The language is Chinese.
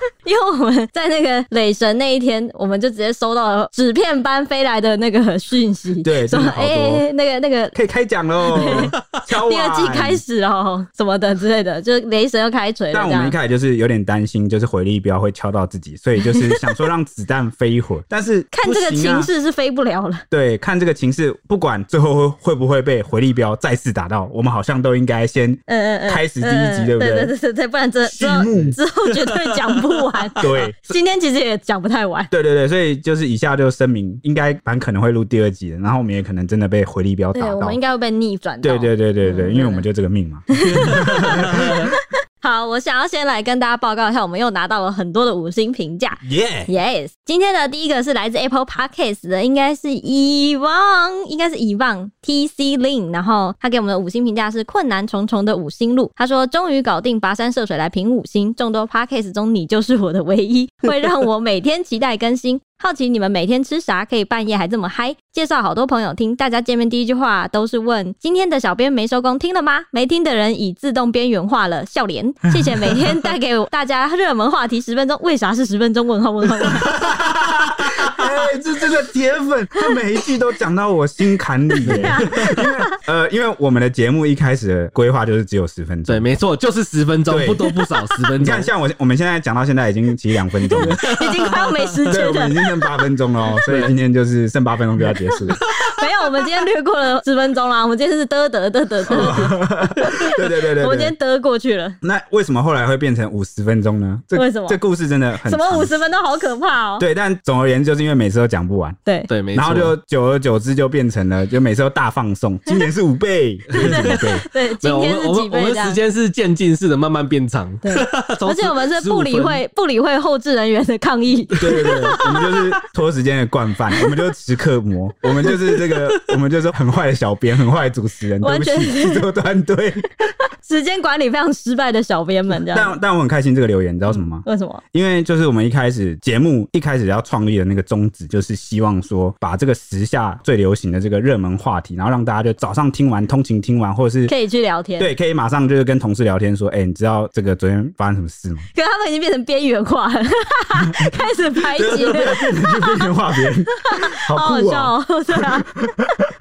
因为我们在那个雷神那一天，我们就直接收到了纸片般飞来的那个讯息，对说真的哎、好多哎哎那个那个。 可以开讲喽，敲碗第二季开。始哦，什么的之类的，就是雷神要开锤了但这我们一样。开始就是有点担心，就是回力镖会敲到自己，所以就是想说让子弹飞一会儿。 但是看这个不行啊情，势是飞不了了，对，看这个情势，不管最后会不会被回力镖再次打到，我们好像都应该先嗯嗯嗯，开始第一集嗯嗯对不对对对对对，不然这之后序幕之后绝对讲不完。 对。今天其实也讲不太完。对对对，所以就是以下就声明，应该蛮可能会录第二集的，然后我们也可能真的被回力镖打对，我到们应。该会被逆转到。对对对对嗯对，因为我们就这个命嘛。好，我想要先来跟大家报告一下，我们又拿到了很多的五星评价。耶！ Yes，今天的第一个是来自 Apple Podcast 的，应该是遗忘，应该是遗忘 T C Lin，然后他给我们的五星评价是困难重重的五星路，他说终于搞定跋山涉水来评五星，众多 Podcast 中你就是我的唯一，会让我每天期待更新。好奇你们每天吃啥，可以半夜还这么嗨？介绍好多朋友听，大家见面第一句话都是问今天的小编没收工，听了吗？没听的人已自动边缘化了，笑脸。谢谢每天带给我大家热门话题十分钟，为啥是十分钟？问号问号问号。哎，这这个铁粉，他每一句都讲到我心坎里耶。因为呃，因为我们的节目一开始的规划就是只有十分钟对，。没错，就是十分钟，对不多不少，十分你钟看，。像我我们现在讲到现在已经其实两分钟了，已经快要没时对，间我了们已。经剩八分钟了哦，所以今天就是剩八分钟就要结束了。没有，我们今天略过了十分钟啦。我们今天是嘚嘚嘚嘚嘚，对对对对我们今对天。嘚过去了。那为什么后来会变成五十分钟呢？这为什么这故事真的很什么长五？十分钟好可怕哦。对，但总而言之，就是因为每次都讲不完，对对，没错。然后就久而久之就变成了，就每次都大放送。今年是五倍，今年是五倍。对，没有今天我是们几我们倍我这们时样？间是渐进式的，慢慢变长。对，从而且我们是15不理分会不理会后置人员的抗议。 对对对，我们就是拖时间的惯犯，我们就是时刻魔，我们就是这个，我们就是很坏的小编，很坏的主持人，对完不全起制作团队。时间管理非常失败的小编们这样。但但我很开心这个留言，你知道什么吗？为什么？因为就是我们一开始节目一开始要创立的那个宗旨，就是希望说把这个时下最流行的这个热门话题，然后让大家就早上听完、通勤听完，或者是可以去聊天，，对，可以马上就是跟同事聊天说，哎、你知道这个昨天发生什么事吗？可是他们已经变成边缘化 了，开始排对挤对，对，变成 就变成话别人，好哎好好酷哦、笑哦，对 啊。